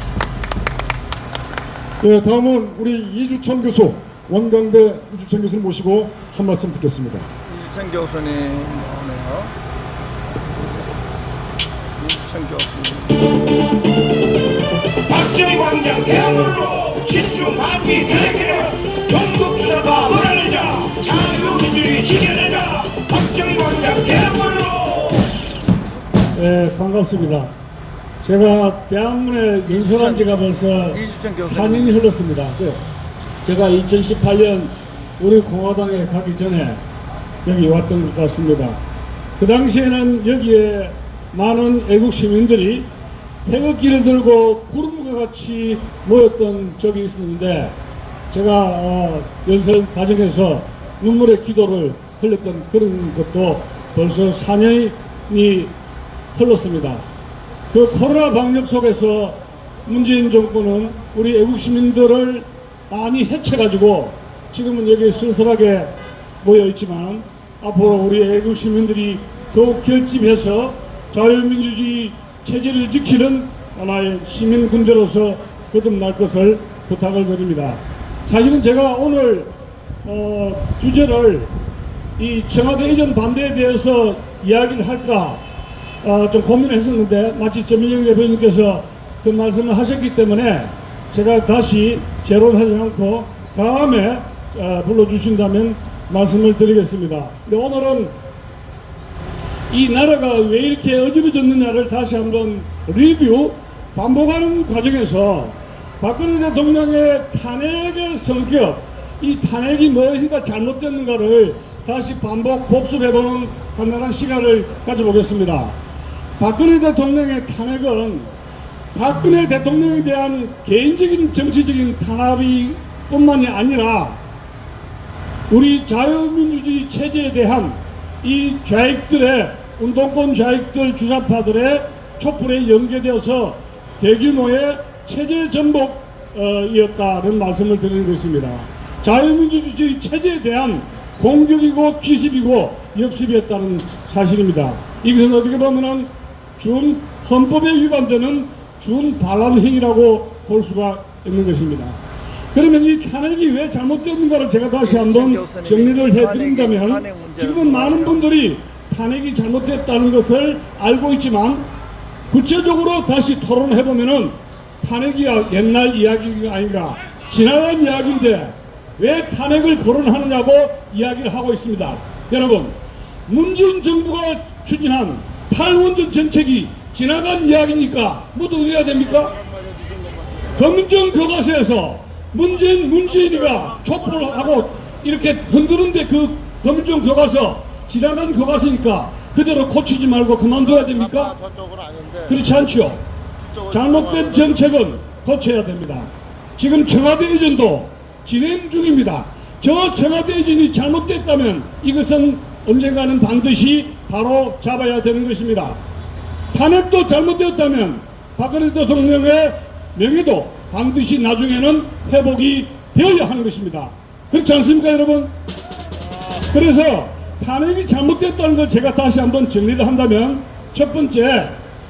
네, 다음은 우리 이주천 교수, 원광대 이주천 교수를 모시고 한 말씀 듣겠습니다. 이천 교수님 오네요. 이천 교수님. 박정희 광장 대항으로 진주 반기 대 광장 네, 반갑습니다. 제가 대학문에 연수한 지가 벌써 이주천 교수님. 4년이 흘렀습니다. 네. 제가 2018년 우리 공화당에 가기 전에 여기 왔던 것 같습니다. 그 당시에는 여기에 많은 애국 시민들이 태극기를 들고 구름과 같이 모였던 적이 있었는데 제가 어, 연설 과정에서 눈물의 기도를 흘렸던 그런 것도 벌써 4년이 흘렀습니다. 그 코로나 방역 속에서 문재인 정부는 우리 애국 시민들을 많이 해쳐가지고 지금은 여기 쓸쓸하게 모여 있지만 앞으로 우리 애국 시민들이 더욱 결집해서 자유민주주의 체제를 지키는 하나의 시민 군대로서 거듭날 것을 부탁을 드립니다. 사실은 제가 오늘 어, 주제를 이 청와대 이전 반대에 대해서 이야기를 할까 어, 좀 고민을 했었는데 마치 전민영 대표님께서 그 말씀을 하셨기 때문에 제가 다시 재론하지 않고 다음에 어, 불러주신다면 말씀을 드리겠습니다. 근데 오늘은 이 나라가 왜 이렇게 어지러졌느냐를 다시 한번 리뷰 반복하는 과정에서 박근혜 대통령의 탄핵의 성격, 이 탄핵이 무엇인가 잘못됐는가를 다시 반복 복습해보는 간단한 시간을 가져보겠습니다. 박근혜 대통령의 탄핵은 박근혜 대통령에 대한 개인적인 정치적인 탄압이 뿐만이 아니라 우리 자유민주주의 체제에 대한 이 좌익들의 운동권 좌익들 주사파들의 촛불에 연계되어서 대규모의 체제 전복이었다는 말씀을 드리는 것입니다. 자유민주주의 체제에 대한 공격이고 기습이고 역습이었다는 사실입니다. 이것은 어떻게 보면은 준 헌법에 위반되는 준 반란 행위라고 볼 수가 있는 것입니다. 그러면 이 탄핵이 왜 잘못됐는가를 제가 다시 한번 교수님이 정리를 해드린다면 지금은 많은 분들이 탄핵이 잘못됐다는 것을 알고 있지만 구체적으로 다시 토론해 보면은 탄핵이 옛날 이야기가 아닌가 지나간 이야기인데 왜 탄핵을 거론하느냐고 이야기를 하고 있습니다. 여러분 문재인 정부가 추진한 탈원전 정책이 지나간 이야기니까 모두 의해야 됩니까? 검정 교과서에서 문재인 문재인이가 촛불을 하고 이렇게 흔드는데 그 검정 교과서 지나간 교과서니까 그대로 고치지 말고 그만둬야 됩니까? 그렇지 않지요. 이쪽은 잘못된 정책은 고쳐야 됩니다. 지금 청와대 이전도 진행 중입니다. 저 청와대 이전이 잘못됐다면 이것은 언젠가는 반드시 바로 잡아야 되는 것입니다. 탄핵도 잘못되었다면 박근혜 대통령의 명예도 반드시 나중에는 회복이 되어야 하는 것입니다. 그렇지 않습니까, 여러분? 그래서 탄핵이 잘못됐다는 걸 제가 다시 한번 정리를 한다면 첫 번째,